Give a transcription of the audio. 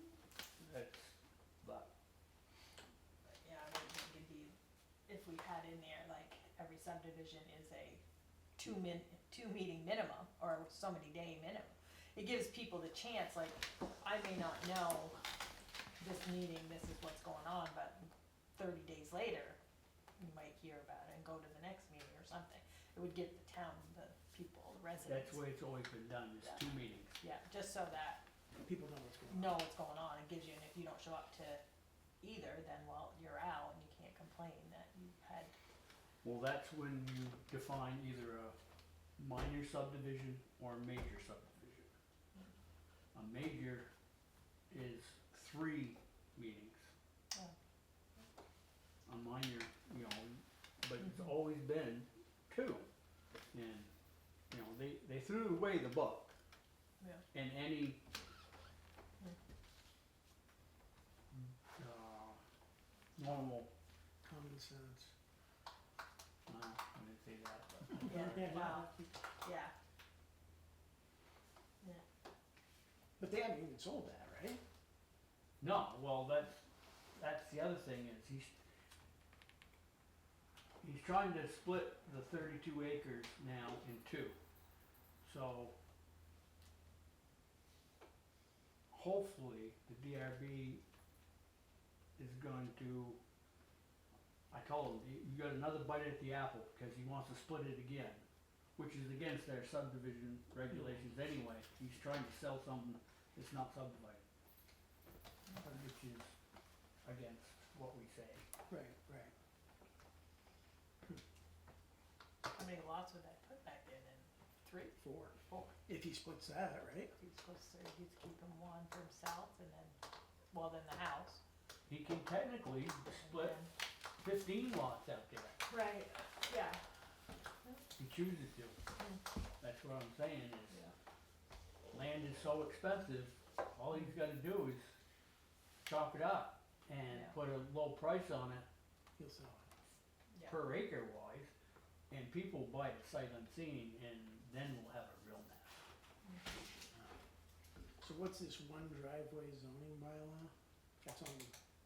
that's, but, But yeah, I would think it'd be, if we had in there, like, every subdivision is a two min, two meeting minimum, or so many day minimum. It gives people the chance, like, I may not know this meeting, this is what's going on, but thirty days later, you might hear about it and go to the next meeting or something. It would get the town, the people, the residents, that's the way it's always been done, is two meetings. yeah, just so that People know what's going on. know what's going on, it gives you, and if you don't show up to either, then well, you're out and you can't complain that you had, Well, that's when you define either a minor subdivision or a major subdivision. A major is three meetings. Oh. A minor, you know, but it's Mhm. always been two. And, you know, they, they threw away the book. Yeah. And any. Yeah. Uh, normal, Common sense. uh, I didn't say that, but. yeah, wow, yeah. Yeah, But they haven't even sold that, right? No, well, that's, that's the other thing is he's, he's trying to split the thirty-two acres now in two. So hopefully the DRB is going to, I told him, "You- you got another bite at the apple because he wants to split it again, which is against their subdivision regulations anyway. He's trying to sell something that's not subdivided which is against what we say. Right, right. how many lots would that put back in, and three, Four. Four. If he splits that, right? he's supposed to, he's keeping one for himself, and then, well, then the house. He can technically and split then- fifteen lots out there, Right, yeah, if he chooses to. That's what I'm saying is, land is so expensive, all he's gotta do is chop it up and Yeah. put a low price on it He'll sell it. yeah, per acre wise. And people buy it sight unseen and then we'll have a real mess. So what's this one driveway zoning bylaw? That's on the